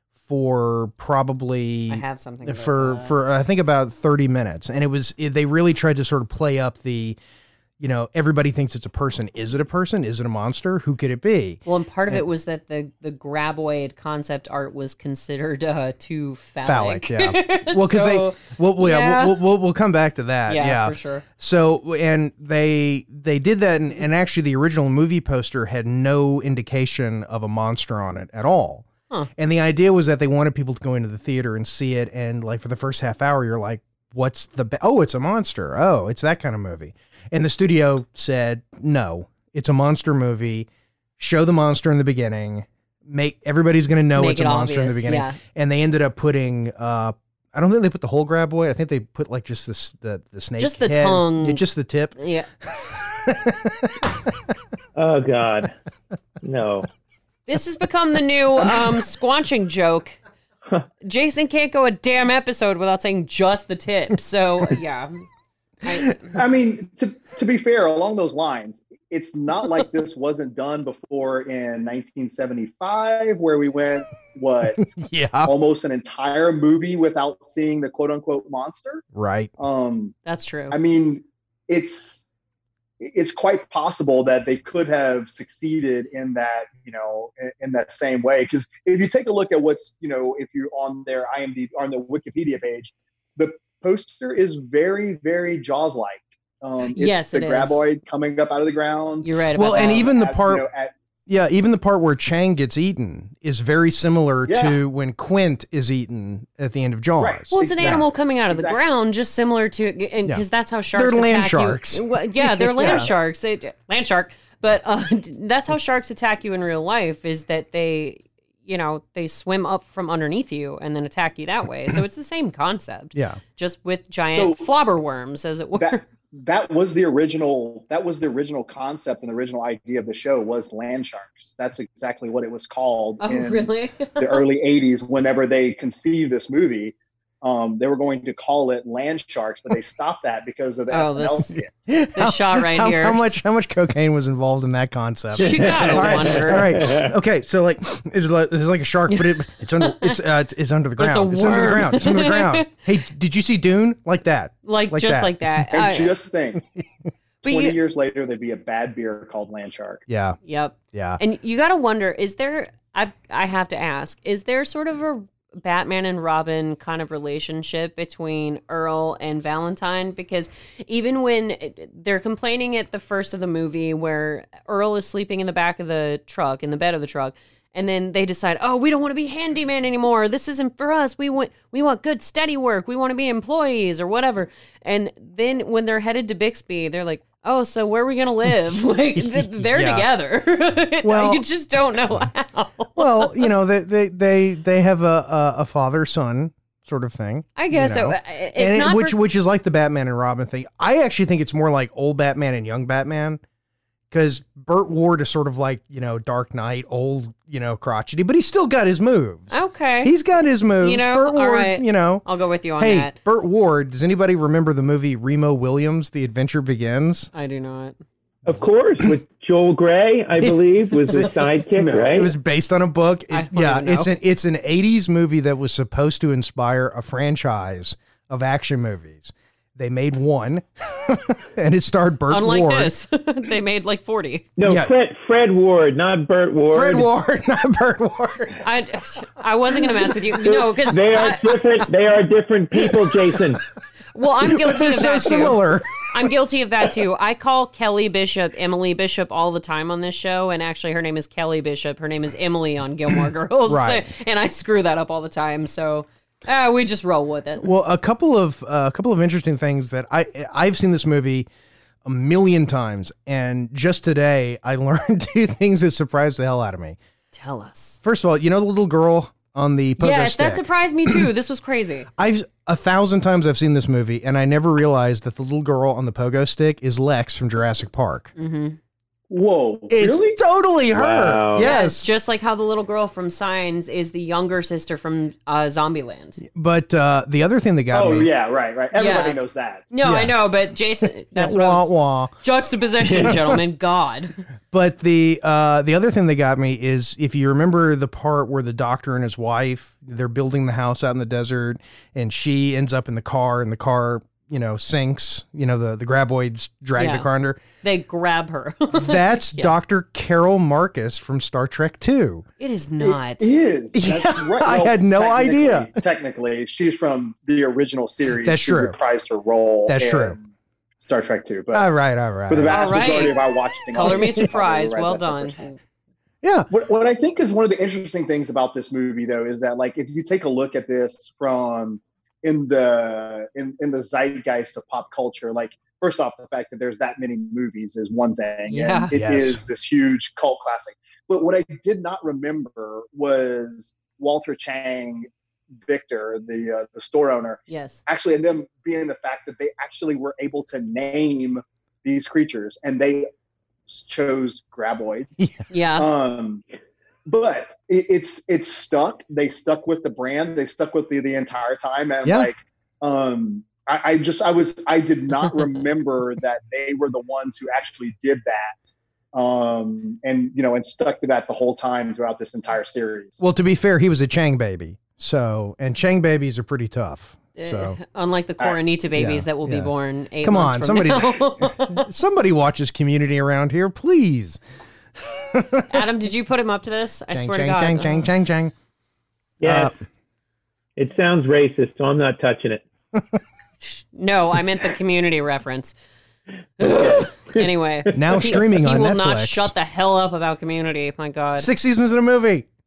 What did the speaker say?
for probably I have something about for that. for I think about 30 minutes and it was it, they really tried to sort of play up the you know everybody thinks it's a person is it a person is it a monster who could it be Well, and part of it was that the the graboid concept art was considered uh, too phallic. phallic yeah well cuz So, they well, well, yeah, yeah. We'll, we'll we'll come back to that yeah, yeah, for sure. So and they they did that and, and actually the original movie poster had no indication of a monster on it at all. Huh. And the idea was that they wanted people to go into the theater and see it and like for the first half hour you're like what's the ba- oh it's a monster. Oh, it's that kind of movie. And the studio said, "No, it's a monster movie. Show the monster in the beginning. Make everybody's going to know Make it's a it monster in the obvious, beginning." yeah. And they ended up putting uh I don't think they put the whole graboid. I think they put like just this the the snake Just the head. tongue. Yeah, just the tip. Yeah, Oh God, no. this has become the new um, squanching joke. Jason can't go a damn episode without saying just the tip. So yeah, I, I mean, to, to be fair, along those lines, it's not like this wasn't done before in 1975, where we went, what, Yeah. almost an entire movie without seeing the quote unquote monster. Right. Um, that's true. I mean, it's it's quite possible that they could have succeeded in that you know in, in that same way because if you take a look at what's you know if you're on their IMDb on the Wikipedia page, the poster is very very Jaws like. Um, it's Yes, the it is. graboid coming up out of the ground. um, You're right. About Well, and that. even the at- part you know, at- yeah, even the part where Chang gets eaten is very similar Yeah. to when Quint is eaten at the end of Jaws. Right. Well, it's an Exactly. animal coming out of Exactly. the ground, just similar to, and Yeah. because that's how sharks. They're land attack you- sharks. Well, yeah, they're land Yeah. sharks. They, land shark, but uh, that's how sharks attack you in real life. Is that they, you know, they swim up from underneath you and then attack you that way. So it's the same concept, Yeah. just with giant So- flobber worms, as it were. that that was the original that was the original concept and the original idea of the show was land sharks that's exactly what it was called oh, in really? the early 80s whenever they conceived this movie um, they were going to call it land sharks but they stopped that because of the Oh, SNL this- skit. How- This shot right how, here. how much how much cocaine was involved in that concept? You gotta all right, wonder. all right, okay. So like, it's like, it's like a shark, but it, it's under it's, uh, it's it's under the But ground. it's a under the worm. ground. It's under the ground. Hey, did you see Dune? Like that? Like, Like just that. like that. and Uh, just think but 20 you- years later there'd be a bad beer called land shark Yeah, yep. yeah. And you got to wonder is there I've I have to ask is there sort of a Batman and Robin kind of relationship between Earl and Valentine because even when it- they're complaining at the first of the movie where Earl is sleeping in the back of the truck in the bed of the truck and then they decide oh we don't want to be handyman anymore this isn't for us we want we want good steady work we want to be employees or whatever and then when they're headed to Bixby they're like oh so where are we going to live like th- they're Yeah. together together. Well- you just don't know how. Well, you know, they they they, they have a a, a father son sort of thing. I guess you know. so. Uh, It's and it- not which for- which is like the Batman and Robin thing. I actually think it's more like old Batman and young Batman because Burt Ward is sort of like you know Dark Knight, old you know crotchety, but he's still got his moves. okay. He's got his moves. You know, Burt all Ward, right. you know. I'll go with you on Hey, that. Burt Ward. Does anybody remember the movie Remo Williams? The Adventure Begins. I do not. Of course, with Joel Gray, I believe, was the sidekick, right? It was based on a book. I It- don't yeah, even know. it's an it's an '80s movie that was supposed to inspire a franchise of action movies. They made one, and it starred Burt Unlike Ward. this, they made like 40. No, Yeah. Fred, Fred Ward, not Burt Ward. Fred Ward, not Burt Ward. I, I wasn't going to mess with you. No, because, They are different. they are different people, Uh, Jason. well, I'm guilty They're of so that too. similar. I'm guilty of that too. I call Kelly Bishop Emily Bishop all the time on this show, and actually, her name is Kelly Bishop. Her name is Emily on Gilmore Girls, so- Right. and I screw that up all the time. So uh, we just roll with it. Well, a couple of uh, a couple of interesting things that I I've seen this movie a million times, and just today I learned two things that surprised the hell out of me. Tell us. First of all, you know the little girl on the pogo Yes, that stick? surprised me too. This was crazy. I've a thousand times I've seen this movie, and I never realized that the little girl on the pogo stick is Lex from Jurassic Park. Whoa, It's Mm. really? totally her. Wow. Yes, Just like how the little girl from Signs is the younger sister from uh, Zombieland. but uh, the other thing that got Oh me. yeah, right, right. Everybody Yeah. knows that. No, I Yeah. know, but Jason, that's what I wah, was- wah. juxtaposition, gentlemen. God. But the uh, the other thing that got me is if you remember the part where the doctor and his wife they're building the house out in the desert, and she ends up in the car, and the car you know sinks. You know the the graboids drag Yeah. the car under. They grab her. That's Doctor Carol Marcus from Star Trek Two. it is not. Is that's Yeah, right. I had no technically- idea. Technically, she's from the original series. That's she true. Reprised her role. That's in true. Star Trek Two, but All right, all right. for the vast All right. majority of our watching, Color me audience, probably surprised. right, Well that's the done. first one. yeah, What, what I think is one of the interesting things about this movie, though, is that like if you take a look at this from in the in, in the zeitgeist of pop culture, like first off, the fact that there's that many movies is one thing, Yeah. and it is Yes. this huge cult classic. But what I did not remember was Walter Chang, Victor, the uh, the store owner, Yes. actually, and them being the fact that they actually were able to name these creatures, and they chose graboid Yeah. um but it, it's it's stuck they stuck with the brand they stuck with the the entire time and Yeah. like um I, I just i was i did not remember that they were the ones who actually did that um and you know and stuck to that the whole time throughout this entire series well, to be fair, he was a Chang baby. So and Chang babies are pretty tough. So Uh, unlike the All right. Coronita babies Yeah, that will yeah. be born eight Come months on, from somebody's- now. somebody watches Community around here, please. Adam, did you put him up to this? I Chang, swear Chang, to God. Chang, Chang, Chang, Chang. Yeah, Uh, it sounds racist, so I'm not touching it. No, I meant the community reference. anyway, Now he, streaming he on will not Netflix. shut the hell up about community. My God, Six seasons in a movie.